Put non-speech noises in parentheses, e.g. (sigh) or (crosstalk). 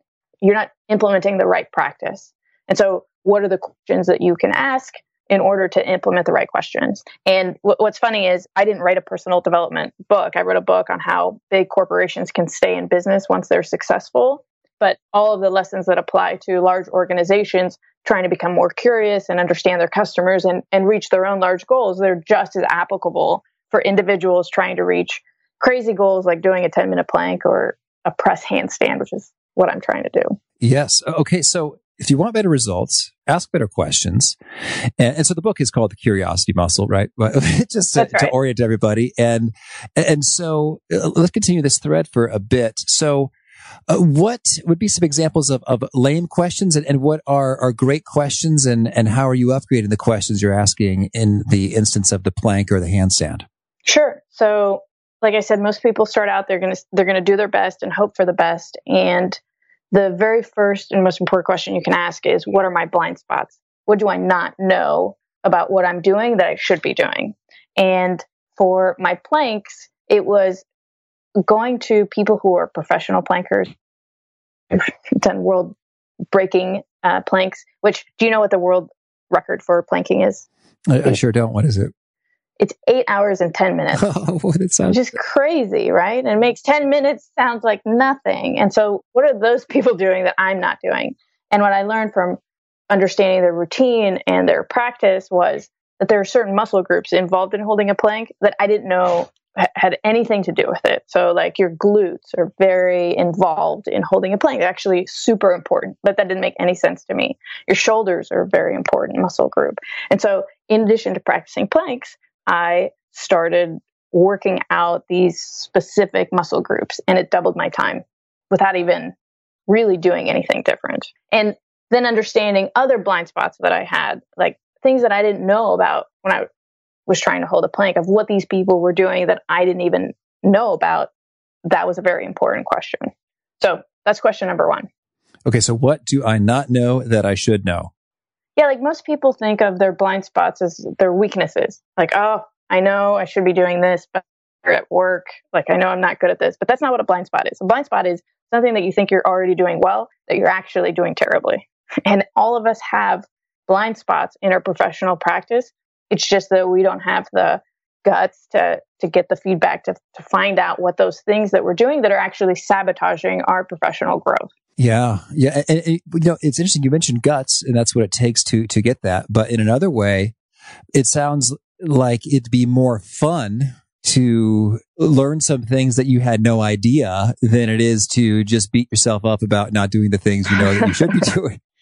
you're not implementing the right practice. And so, what are the questions that you can ask in order to implement the right questions? And what's funny is, I didn't write a personal development book. I wrote a book on how big corporations can stay in business once they're successful. But all of the lessons that apply to large organizations trying to become more curious and understand their customers and, and reach their own large goals, they're just as applicable for individuals trying to reach crazy goals like doing a 10 minute plank or a press handstand, which is what I'm trying to do. Yes. Okay. So if you want better results, ask better questions. And, and so the book is called The Curiosity Muscle, right? (laughs) Just to, right. to, orient everybody. And, and so uh, let's continue this thread for a bit. So, uh, what would be some examples of, of lame questions and, and what are, are great questions and, and how are you upgrading the questions you're asking in the instance of the plank or the handstand? Sure. So like I said, most people start out they're gonna they're gonna do their best and hope for the best. And the very first and most important question you can ask is, what are my blind spots? What do I not know about what I'm doing that I should be doing? And for my planks, it was going to people who are professional plankers, (laughs) done world breaking uh, planks. Which do you know what the world record for planking is? I, I sure don't. What is it? It's eight hours and 10 minutes. (laughs) Oh, what it sounds just crazy, right? And it makes 10 minutes sounds like nothing. And so, what are those (laughs) people doing that I'm not doing? And what I learned from understanding their routine and their practice was that there are certain muscle groups involved in holding a plank that I didn't know had anything to do with it. So, like your glutes are very involved in holding a plank. They're actually super important, but that didn't make any sense to me. Your shoulders are a very important muscle group. And so, in addition to practicing planks, I started working out these specific muscle groups and it doubled my time without even really doing anything different. And then understanding other blind spots that I had, like things that I didn't know about when I was trying to hold a plank of what these people were doing that I didn't even know about, that was a very important question. So that's question number one. Okay, so what do I not know that I should know? Yeah, like most people think of their blind spots as their weaknesses. Like, oh, I know I should be doing this, but at work, like I know I'm not good at this. But that's not what a blind spot is. A blind spot is something that you think you're already doing well that you're actually doing terribly. (laughs) And all of us have blind spots in our professional practice it's just that we don't have the guts to to get the feedback to to find out what those things that we're doing that are actually sabotaging our professional growth. Yeah, yeah, and, and, you know it's interesting. You mentioned guts, and that's what it takes to to get that. But in another way, it sounds like it'd be more fun to learn some things that you had no idea than it is to just beat yourself up about not doing the things you know that you should be (laughs) doing.